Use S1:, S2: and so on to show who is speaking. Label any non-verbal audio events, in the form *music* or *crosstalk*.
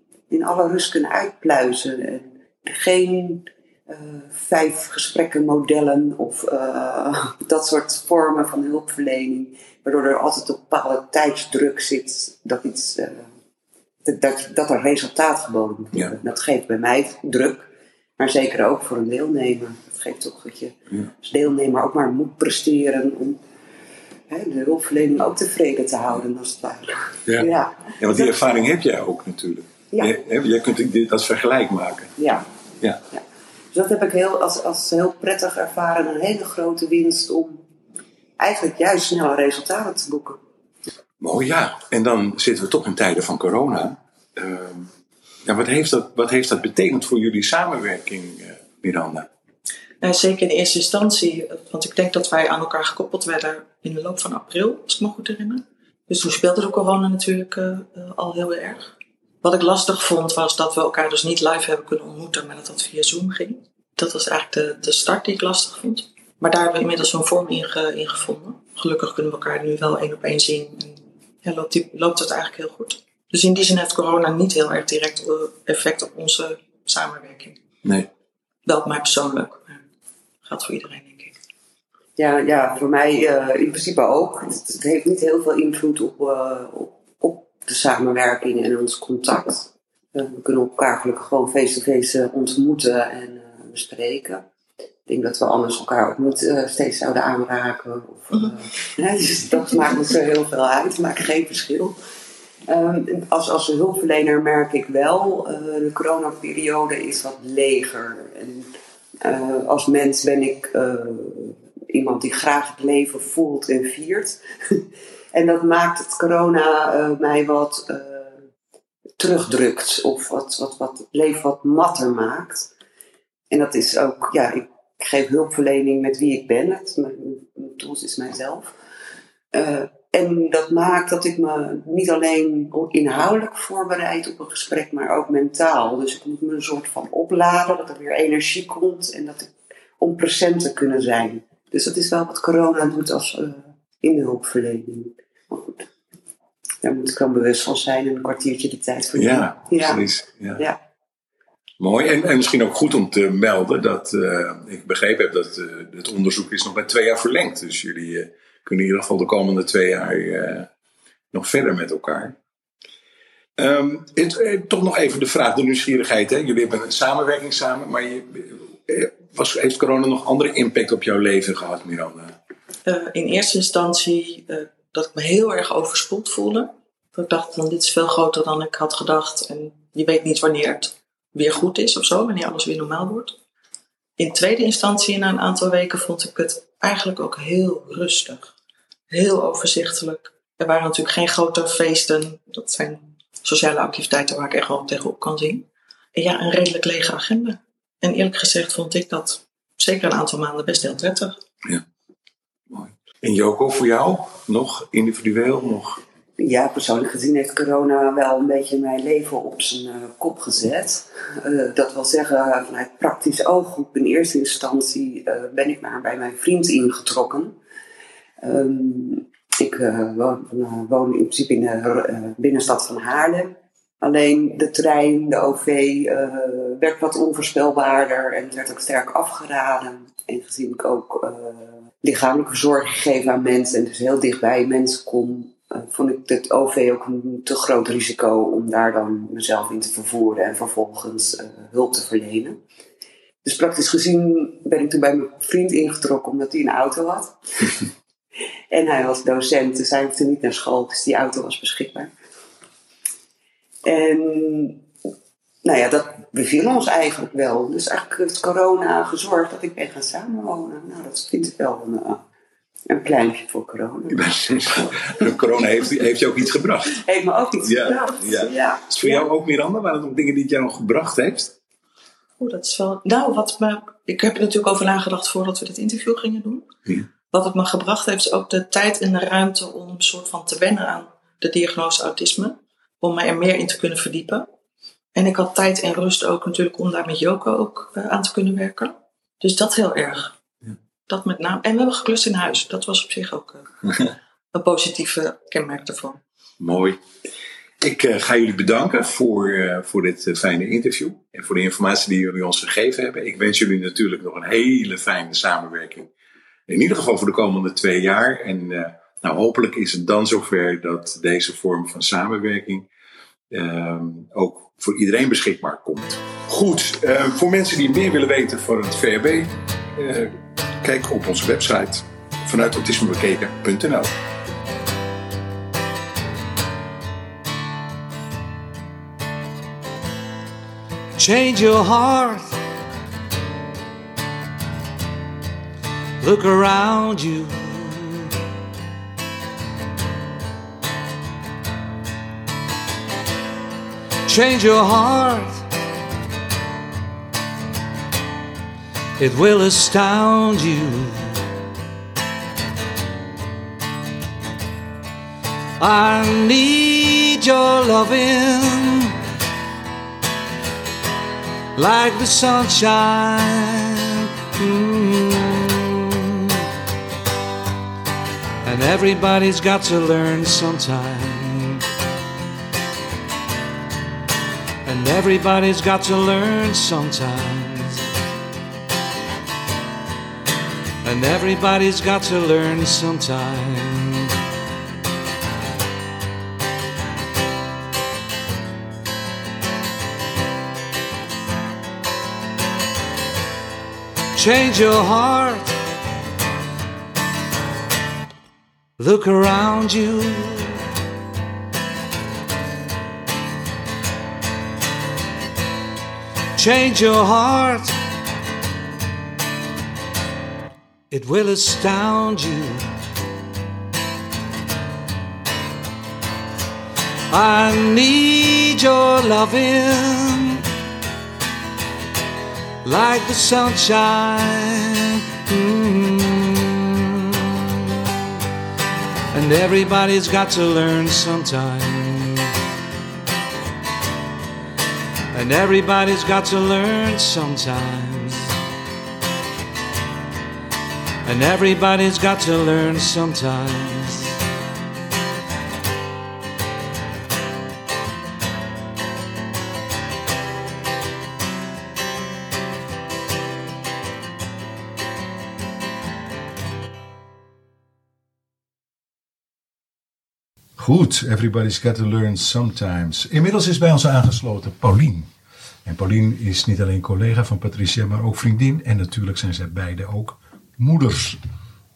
S1: in alle rust kunnen uitpluizen. En geen vijf gesprekken modellen of *laughs* dat soort vormen van hulpverlening, waardoor er altijd een bepaalde tijdsdruk zit dat, iets, dat- dat, dat er resultaat geboden moet worden.
S2: Ja.
S1: Dat geeft bij mij druk, maar zeker ook voor een deelnemer. Dat geeft toch dat je
S2: Ja.
S1: als deelnemer ook maar moet presteren om hè, de hulpverlening ook tevreden te houden, als het ware.
S2: Ja.
S1: Ja,
S2: Ja, want die ervaring heb jij ook natuurlijk.
S1: Ja.
S2: Je- Jij kunt dit als vergelijk maken.
S1: ja.
S2: Ja.
S1: Dus dat heb ik heel, als, als heel prettig ervaren. Een hele grote winst om eigenlijk juist snelle resultaten te boeken.
S2: Mooi, ja. En dan zitten we toch in tijden van corona. Ehm, ja, wat, heeft dat, wat heeft dat betekend voor jullie samenwerking, eh, Miranda?
S3: Nou, zeker in eerste instantie, want ik denk dat wij aan elkaar gekoppeld werden in de loop van april, als ik me goed herinner. Dus toen speelde de corona natuurlijk eh, eh, al heel erg. Wat ik lastig vond was dat we elkaar dus niet live hebben kunnen ontmoeten, maar dat dat via Zoom ging. Dat was eigenlijk de, de start die ik lastig vond. Maar daar hebben we inmiddels zo'n vorm in, ge- in gevonden. Gelukkig kunnen we elkaar nu wel één op één zien. En ja, loopt, die, loopt het eigenlijk heel goed. Dus in die zin heeft corona niet heel erg direct effect op onze samenwerking.
S2: Nee.
S3: Wel op mij persoonlijk, maar geldt voor iedereen, denk ik.
S1: Ja, ja voor mij eh, in principe ook. Het, het heeft niet heel veel invloed op, eh, op, op de samenwerking en ons contact. Eh, we kunnen elkaar gelukkig gewoon face-to-face eh, ontmoeten en eh, bespreken. Ik denk dat we anders elkaar ook niet eh, steeds zouden aanraken. Of, eh, *laughs* hè, dus dat maakt niet zo heel veel uit. Het maakt geen verschil. Ehm, als, als hulpverlener merk ik wel, eh, de coronaperiode is wat leger. En, als mens ben ik iemand die graag het leven voelt en viert. *laughs* en dat maakt het corona mij wat terugdrukt. Of wat, wat, wat het leven wat matter maakt. En dat is ook, ja, ik geef hulpverlening met wie ik ben. Het, mijn, mijn tools is mijzelf. Eh, en dat maakt dat ik me niet alleen inhoudelijk voorbereid op een gesprek, maar ook mentaal. Dus ik moet me een soort van opladen, dat er weer energie komt en dat ik om present te kunnen zijn. Dus dat is wel wat corona doet als eh, in de hulpverlening. Maar goed, daar moet ik dan bewust van zijn en een kwartiertje de tijd voor
S2: Ja,
S1: Ja.
S2: precies. Ja.
S1: Ja.
S2: Mooi. En, en misschien ook goed om te melden dat eh, ik begrepen heb dat eh, het onderzoek is nog met twee jaar verlengd. Dus jullie eh, kunnen in ieder geval de komende twee jaar nog verder met elkaar. Ehm, het, toch nog even de vraag, de nieuwsgierigheid. Hè? Jullie hebben een samenwerking samen, maar je, was, heeft corona nog andere impact op jouw leven gehad, Miranda?
S3: In eerste instantie dat ik me heel erg overspoeld voelde. Dat ik dacht, dit is veel groter dan ik had gedacht. En je weet niet wanneer het weer goed is of zo, wanneer alles weer normaal wordt. In tweede instantie, na een aantal weken, vond ik het eigenlijk ook heel rustig. Heel overzichtelijk. Er waren natuurlijk geen grote feesten. Dat zijn sociale activiteiten waar ik echt wel tegenop kan zien. En ja, een redelijk lege agenda. En eerlijk gezegd vond ik dat zeker een aantal maanden best heel prettig.
S2: Mooi. En Joko, voor jou nog individueel? Nog?
S1: Ja, persoonlijk gezien heeft corona wel een beetje mijn leven op zijn eh, kop gezet. Eh, dat wil zeggen, vanuit praktisch ooghoek in eerste instantie eh, ben ik maar bij mijn vriend ingetrokken. Ehm, ik woon, woon in principe in de binnenstad van Haarlem. Alleen de trein, de OV, werd wat onvoorspelbaarder en werd ook sterk afgeraden. En gezien ik ook lichamelijke zorg geef aan mensen en dus heel dichtbij mensen kom, vond ik het OV ook een te groot risico om daar dan mezelf in te vervoeren en vervolgens eh, hulp te verlenen. Dus praktisch gezien ben ik toen bij mijn vriend ingetrokken omdat hij een auto had. *laughs* en hij was docent, dus hij hoefde niet naar school, dus die auto was beschikbaar. En nou ja, dat beviel ons eigenlijk wel. Dus eigenlijk heeft corona gezorgd dat ik ben gaan samenwonen. Nou, dat vind ik wel een, eh, een pluimpje voor corona.
S2: corona heeft, heeft je ook iets gebracht.
S1: Heeft me ook iets
S2: Ja,
S1: gebracht.
S2: ja.
S1: ja.
S2: Is het voor jou ook, Miranda? Waren er nog dingen die het jou nog gebracht heeft?
S3: Oeh, dat is wel. Nou, wat me. Ik heb er natuurlijk over nagedacht voordat we dit interview gingen doen.
S2: Ja.
S3: Wat het me gebracht heeft, is ook de tijd en de ruimte om een soort van te wennen aan de diagnose autisme. Om mij er meer in te kunnen verdiepen. En ik had tijd en rust ook natuurlijk om daar met Joko ook eh, aan te kunnen werken. Dus dat heel erg. Dat met name. En we hebben geklust in huis. Dat was op zich ook *laughs* eh, een positieve kenmerk daarvan.
S2: Mooi. Ik eh, ga jullie bedanken voor, eh, voor dit fijne interview en voor de informatie die jullie ons gegeven hebben. Ik wens jullie natuurlijk nog een hele fijne samenwerking. In ieder geval voor de komende twee jaar. En nou, hopelijk is het dan zover dat deze vorm van samenwerking ehm, ook voor iedereen beschikbaar komt. Goed, voor mensen die meer willen weten van het VRB, kijk op onze website vanuit autismebekeken.nl.
S4: Change your heart. Look around you. Change your heart. It will astound you. I need your loving like the sunshine. Mm. And everybody's got to learn sometime. And everybody's got to learn sometimes. And everybody's got to learn sometime. Change your heart. Look around you. Change your heart. It will astound you. I need your loving like the sunshine. Mm. And everybody's got to learn sometime. And everybody's got to learn sometimes. And everybody's got to learn sometimes.
S2: Goed, everybody's got to learn sometimes. Inmiddels is bij ons aangesloten Paulien. En Paulien is niet alleen collega van Patricia, maar ook vriendin. En natuurlijk zijn zij beide ook moeders.